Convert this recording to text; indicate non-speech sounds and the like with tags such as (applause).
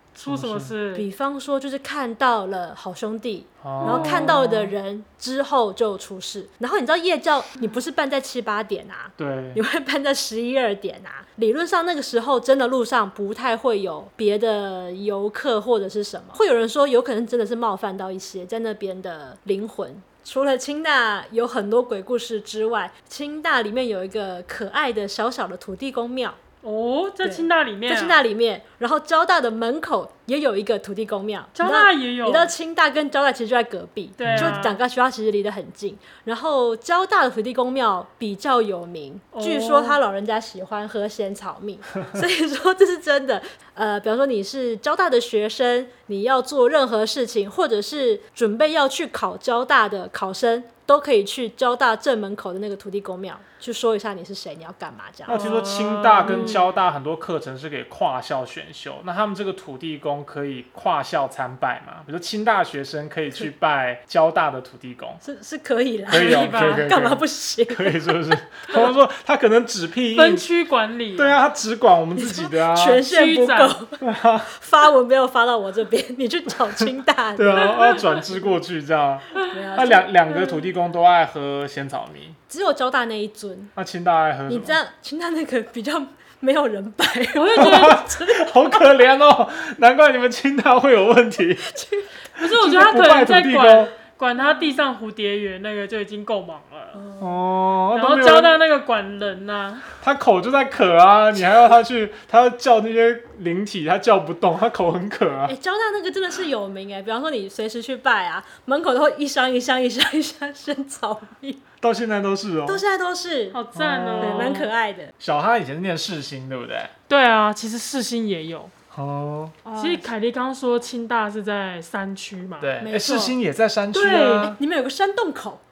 出什么事？比方说，就是看到了好兄弟，然哦然后看到的人之后就出事。然后你知道夜教，你不是办在七八点啊，对你会办在十一二点啊。理论上那个时候真的路上不太会有别的游客或者是什么，会有人说有可能真的是冒犯到一些在那边的灵魂。除了清大有很多鬼故事之外，清大里面有一个可爱的小小的土地公庙，哦，在清大里面啊，在清大里面，然后交大的门口也有一个土地公庙，交你知道大也有你知，道清大跟交大其实就在隔壁，对啊就两个学校其实离得很近。然后交大的土地公庙比较有名，哦据说他老人家喜欢喝仙草 (laughs) 蜜，所以说这是真的。呃，比方说你是交大的学生，你要做任何事情，或者是准备要去考交大的考生。都可以去交大正门口的那个土地公庙去说一下你是谁，你要干嘛这样，哦那。听说清大跟交大很多课程是给跨校选修，那他们这个土地公可以跨校参拜嘛？比如说清大学生可以去拜交大的土地公是是可以啦，可以哦，吧可以可以，干嘛不行？可以？可以是不是？他们说他可能只批分区管理，对，啊，他只管我们自己 (laughs) 的啊，权限不区长够，发文没有发到我这边，你去找清 (laughs) 大对啊，要转支过去这样。对啊那两两个土地公都爱喝仙草蜜，只有交大那一尊，那清大爱喝什你么这？样清大那个比较没有人摆，嗯 (laughs) 我就觉得， (laughs) 好可怜哦，难怪你们清大会有问题。不是，我啊觉得他不可拜能土在地管公管他地上蝴蝶园那个就已经够忙了，哦，然都后没有交人大那个管人啊呐，他口就在渴啊，你还要他去，他要叫那些灵体，他叫不动，他口很渴啊哎、。交大那个真的是有名哎、比方说你随时去拜啊，门口都会一箱一箱一箱一箱生草蜜，到现在都是哦。到现在都是，哦好赞对哦，蛮可爱的。小哈以前是念世新，对不对？对啊，其实世新也有。哦，其实凯莉刚刚说清大是在山区嘛，对，没哎错世新也在山区对啊。你们有个山洞口，